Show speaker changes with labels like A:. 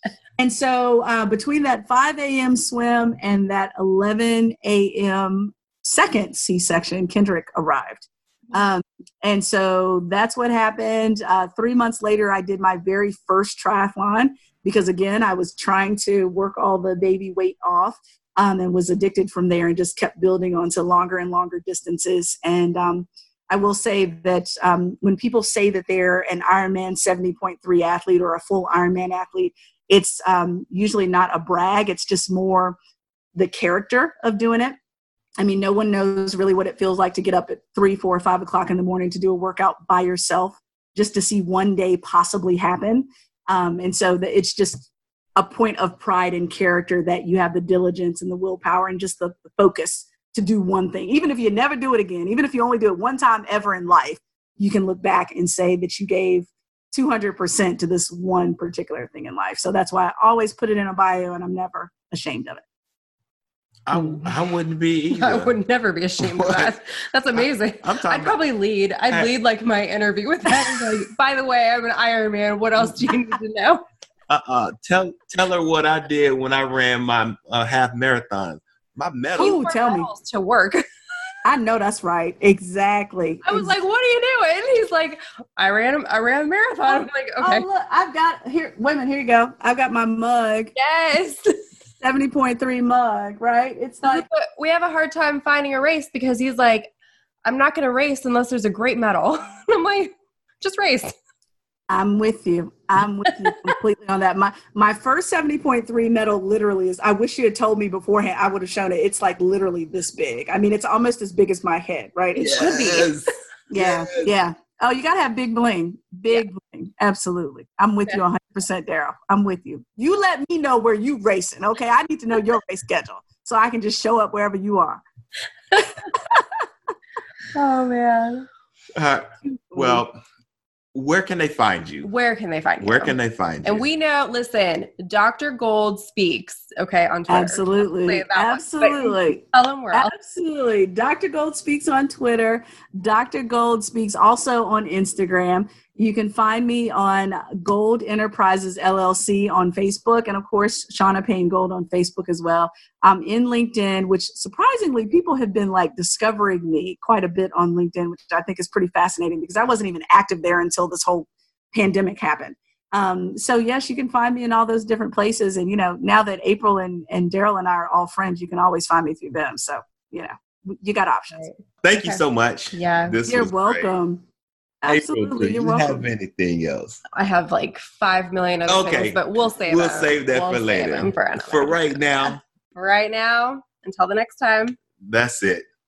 A: And so uh, between that 5 a.m. swim and that 11 a.m. second C-section, Kendrick arrived. Um, and so that's what happened. Uh, three months later, I did my very first triathlon because, again, I was trying to work all the baby weight off um, and was addicted from there and just kept building on to longer and longer distances. And um, I will say that um, when people say that they're an Ironman 70.3 athlete or a full Ironman athlete, it's um, usually not a brag. It's just more the character of doing it. I mean, no one knows really what it feels like to get up at three, four, five o'clock in the morning to do a workout by yourself just to see one day possibly happen. Um, and so the, it's just a point of pride and character that you have the diligence and the willpower and just the, the focus to do one thing. Even if you never do it again, even if you only do it one time ever in life, you can look back and say that you gave 200% to this one particular thing in life. So that's why I always put it in a bio and I'm never ashamed of it.
B: I, I wouldn't be either.
C: I would never be ashamed of that. That's amazing. I, am talking I'd probably lead. I'd I, lead like my interview with that. Like, By the way, I'm an Ironman. What else do you need to know?
B: Uh-uh. Tell tell her what I did when I ran my uh, half marathon my medal.
A: Ooh, tell me
C: to work.
A: I know that's right. Exactly.
C: I was like, "What are you doing?" He's like, "I ran, I ran a marathon." I'm like, oh, "Okay."
A: Oh, look, I've got here. Women. Here you go. I've got my mug.
C: Yes.
A: Seventy point three mug. Right. It's like
C: we have a hard time finding a race because he's like, "I'm not going to race unless there's a great medal." I'm like, "Just race."
A: I'm with you. I'm with you completely on that. My my first 70.3 medal literally is I wish you had told me beforehand, I would have shown it. It's like literally this big. I mean, it's almost as big as my head, right? It yes. should be. Yeah, yes. yeah. Oh, you gotta have big bling. Big yeah. bling. Absolutely. I'm with yeah. you 100%, Daryl. I'm with you. You let me know where you racing, okay? I need to know your race schedule so I can just show up wherever you are.
C: oh man.
B: Uh, well, where can they find you?
C: Where can they find you?
B: Where can they find you?
C: And we know, listen, Dr. Gold speaks, okay, on Twitter.
A: Absolutely. Absolutely.
C: Tell them where
A: Absolutely. Dr. Gold speaks on Twitter. Dr. Gold speaks also on Instagram. You can find me on Gold Enterprises LLC on Facebook, and of course, Shauna Payne Gold on Facebook as well. I'm in LinkedIn, which surprisingly, people have been like discovering me quite a bit on LinkedIn, which I think is pretty fascinating because I wasn't even active there until this whole pandemic happened. Um, so yes, you can find me in all those different places. And you know, now that April and, and Daryl and I are all friends, you can always find me through them. So you know, you got options.
B: Thank okay. you so much.
C: Yeah,
A: this you're welcome. Great. Absolutely.
B: do
A: You're
B: you
A: welcome.
B: have anything else?
C: I have like five million other
B: Okay.
C: things, but we'll save
B: We'll
C: them.
B: save that
C: We'll
B: for
C: save
B: later.
C: them For,
B: For right now,
C: For right now, until the next time.
B: that's it.